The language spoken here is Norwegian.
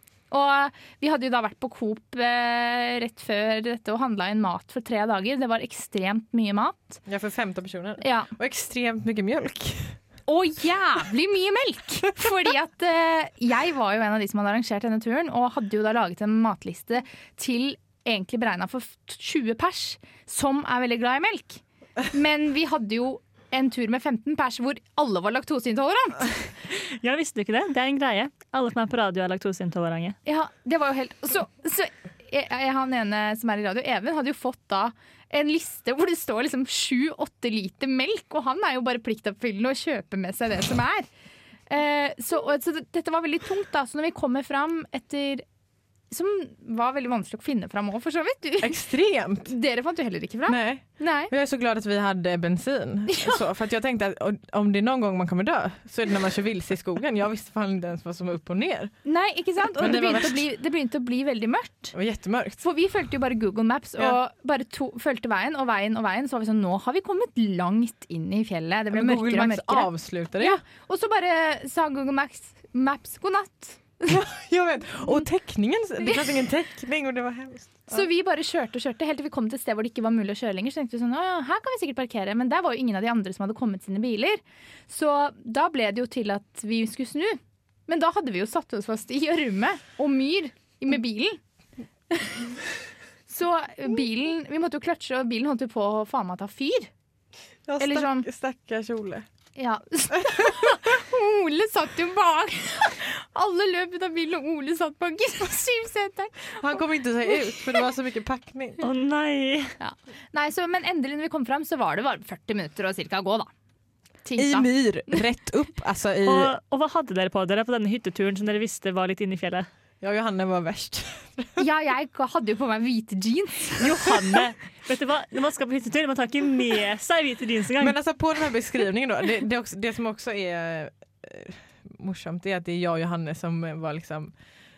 Og vi hadde jo da vært på Coop eh, rett før dette og handla inn mat for tre dager. Det var ekstremt mye mat. Jeg er for 15 personer. Ja, Og ekstremt mye mjølk. Og jævlig mye melk! Fordi at eh, jeg var jo en av de som hadde arrangert denne turen, og hadde jo da laget en matliste til egentlig beregna for f- 20 pers, som er veldig glad i melk. Men vi hadde jo en tur med 15 pers hvor alle var laktoseintolerant. Ja, visste du ikke det? Det er en greie. Alle som er på radio er laktoseintolerante. Ja, det var jo helt Så, så jeg, jeg, han ene som er i radio, Even, hadde jo fått da en liste hvor det står liksom sju-åtte liter melk, og han er jo bare pliktoppfyllende og kjøper med seg det som er. Eh, så, og, så det- dette var veldig tungt, da. Så når vi kommer fram etter Som var veldig vanskelig å finne fram òg, for så vidt. Du, Ekstremt! dere fant jo heller ikke fram. Nej. Nei. Och jag är så glad att vi hade bensin. Så, för att jag tänkte att o- om det är någon gång man kommer dö så är det när man kör vilse i skogen. Jeg visste fan inte ens vad som var upp och ner. Nei, ikke sant? Og Men det det var begynte, å verst. bli, det begynte å bli veldig mørkt. Det var jättemörkt. For vi fulgte jo bare Google Maps og Ja. bare to, fulgte veien og veien og veien. Så var vi sånn, nå har vi kommet langt inn i fjellet. Det ble Google mørkere og Maps mørkere. avslutade. Ja, og så bare sa Google Maps, Maps god natt. Jag vet. Mm. Och täckningen, det fanns ingen täckning och det var hemskt. Så vi bare kjørte og kjørte helt til vi kom til et sted hvor det ikke var mulig å kjøre lenger. Så tenkte vi sånn, «Å ja, her kan vi sikkert parkere, men der var jo ingen av de andre som hadde kommet sine biler. Så da ble det jo til at vi skulle snu. Men da hadde vi jo satt oss fast i gjørme og myr med bilen. Så bilen, vi måtte jo kløtsje, og bilen holdt jo på å faen meg ta fyr. Ja, Eller stack- sånn- Stackars Ole. Ja. Ole satt jo bak. Alle løp ut av bilen, og Ole satt bak i syvseteren. Han kom inte sig ut för det var så mycket packning. Å nei! Nei, så, men endelig når vi kom fram, så var det bare 40 minutter å cirka gå, da. Til I hytta. myr, rätt upp. Alltså i... Og, og hva hadde dere på dere på denne hytteturen som dere visste var litt inne i fjellet? Jag och Johanna var värst. Ja, jeg hadde jo på meg hvite jeans. Johanne! Vet du hva? Når man skal på hyttetur, man tar ikke med seg hvite jeans engang. Men alltså på den här beskrivningen då, det, det, är också, det som också är eh, morsamt är att det är jag och Johanne som eh, var liksom